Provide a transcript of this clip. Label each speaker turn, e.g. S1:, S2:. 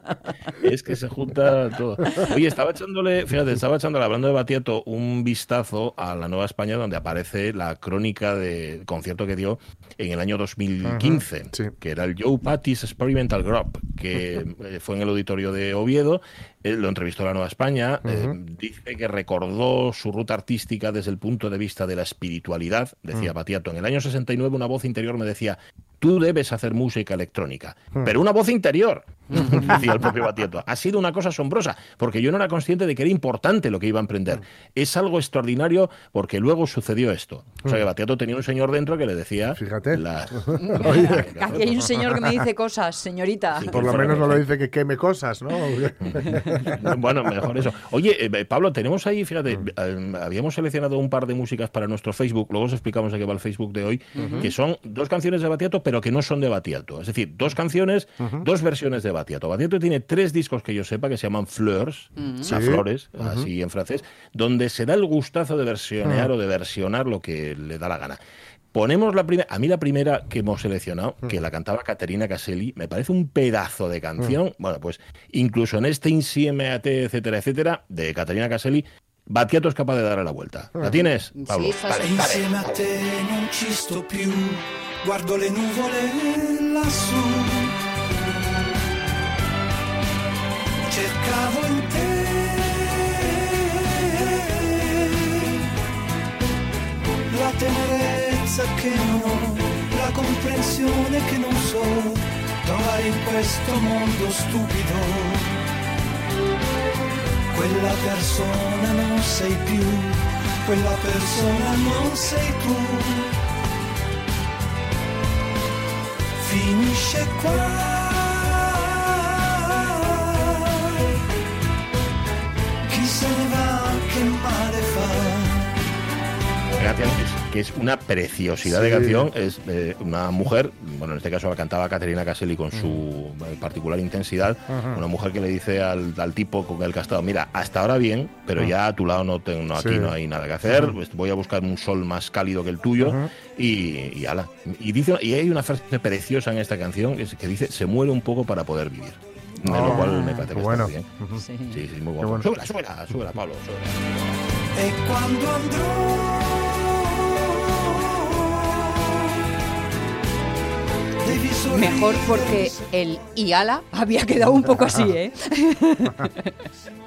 S1: es que se junta todo. Oye, estaba echándole, fíjate, estaba echándole, hablando de Batiato, un vistazo a la Nueva España donde aparece la crónica del concierto que dio en el año 2015, que era el Joe Patty's Experimental Group, que eh, fue en el auditorio de Oviedo lo entrevistó la Nueva España, eh, dice que recordó su ruta artística desde el punto de vista de la espiritualidad, decía Batiato. En el año 69 una voz interior me decía, tú debes hacer música electrónica, pero una voz interior, decía el propio Batiato. Ha sido una cosa asombrosa, porque yo no era consciente de que era importante lo que iba a emprender. Es algo extraordinario porque luego sucedió esto. O sea que Batiato tenía un señor dentro que le decía...
S2: Fíjate.
S3: Aquí hay un señor que me dice cosas, señorita.
S2: por lo menos no lo dice que queme cosas, ¿no?
S1: bueno, mejor eso. Oye, eh, Pablo, tenemos ahí, fíjate, mm. eh, habíamos seleccionado un par de músicas para nuestro Facebook, luego os explicamos a qué va el Facebook de hoy, que son dos canciones de Batiato, pero que no son de Batiato. Es decir, dos canciones, dos versiones de Batiato. Batiato tiene tres discos que yo sepa que se llaman Fleurs, o sea, flores, así en francés, donde se da el gustazo de versionear o de versionar lo que le da la gana. Ponemos la primera, a mí la primera que hemos seleccionado, que la cantaba Caterina Caselli, me parece un pedazo de canción. Bueno, pues incluso en este INSIEMAT, etcétera, etcétera, de Caterina Caselli, Battiato es capaz de darle la vuelta. ¿La tienes, Pablo? Sí,
S4: vale, Insieme a te non ci sto più, guardo le nuvole lassù. Cercavo in te tenerezza che non ho, la comprensione che non so trovare in questo mondo stupido. Quella persona non sei più, quella persona non sei tu. Finisce qua. Chi se ne va, che male fa.
S1: Gracias que es una preciosidad de canción. Es eh, una mujer, bueno, en este caso la cantaba Caterina Caselli con su eh, particular intensidad, una mujer que le dice al, tipo con el que ha estado, mira, hasta ahora bien, pero ya a tu lado no tengo, aquí no hay nada que hacer, pues voy a buscar un sol más cálido que el tuyo y, y ala. Y, dice, y hay una frase preciosa en esta canción que dice, se muere un poco para poder vivir. lo ah, cual me parece que
S2: bueno.
S1: está bien. Sí. sí, muy bueno. bueno. Súbela, súbela, Pablo,
S3: Mejor porque el Iala había quedado un poco así, ¿eh?